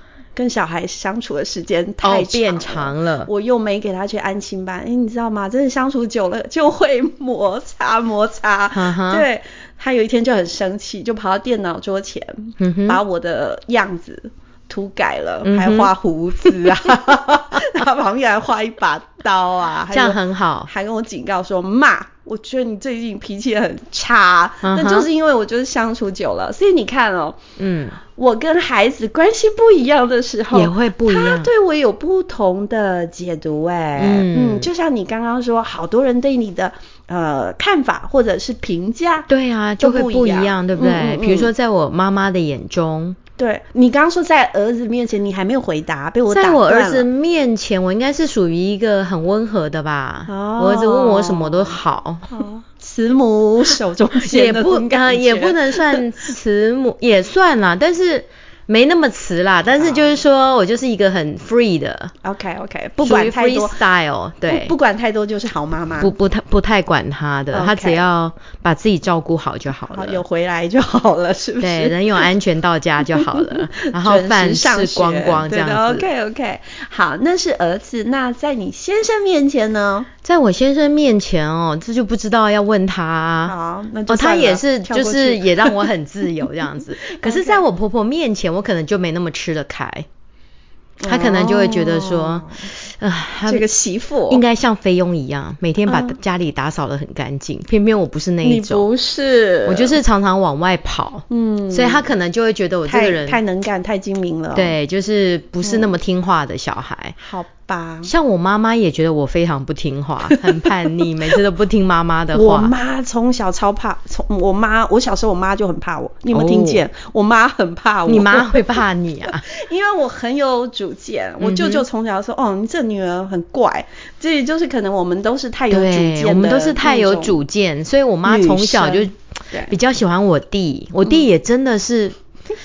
跟小孩相处的时间太长了、哦变长了我又没给他去安亲班，哎，你知道吗？真的相处久了就会摩擦摩擦。嗯哼对他有一天就很生气，就跑到电脑桌前，嗯哼把我的样子。涂改了，嗯哼还画胡子啊， 然后旁边还画一把刀 啊，还这样跟很好还跟我警告说妈，我觉得你最近脾气很差，嗯那哼就是因为我就是相处久了，所以你看哦，嗯，我跟孩子关系不一样的时候，也会不一样他对我有不同的解读、哎，嗯就像你刚刚说，好多人对你的呃看法或者是评价，对啊，就会都不不一一样样，对不对？嗯嗯嗯比如说，在我妈妈的眼中，对你刚刚说在儿子面前你还没有回答，被我打在我儿断子了面前，我应该是属于一个很温和的吧。哦我儿子问我什么都好， 哦慈母手中线也那不种感呃也觉不能算慈 母，也算啦，但是没那么慈啦。但是就是说我就是一个很 free 的， OK OK，不管太多， freestyle，对，不不管太多就是好妈妈，不不太不太管他的，他 OK 只要把自己照顾好就好好了。有回来就好了，是不是？，对，人有安全到家就好了 然后准时饭上吃学光光这对的样子。 OK OK，好，那是儿子。那在你先生面前呢？在我先生面前哦，这就不知道要问他啊。好那就哦，他算了也是，跳就过是去也让我很自由这 样子。可是，在我婆婆面前，我可能就没那么吃得开。她可能就会觉得说哦，啊，她这个媳妇应该像菲佣一样，每天把嗯家里打扫得很干净。偏偏我不是那你一种，不是，我就是常常往外跑，嗯所以她可能就会觉得我这太个人太能干，太精明了。，对，就是不是那么听话的小孩。好吧。像我妈妈也觉得我非常不 听话，很叛逆，每次都不听妈妈的我话。妈从小超怕，从我妈，我小时候我妈就很怕我，你有没有听哦见？我妈很怕我。你妈会怕你啊？ 因为我很有主见，嗯我舅舅从小说，哦，你这女儿很怪，这也就是可能我们都是太有主见对，的我们都是太有那种主见，所以我妈从小就女生对比较喜欢我弟，我弟也真的是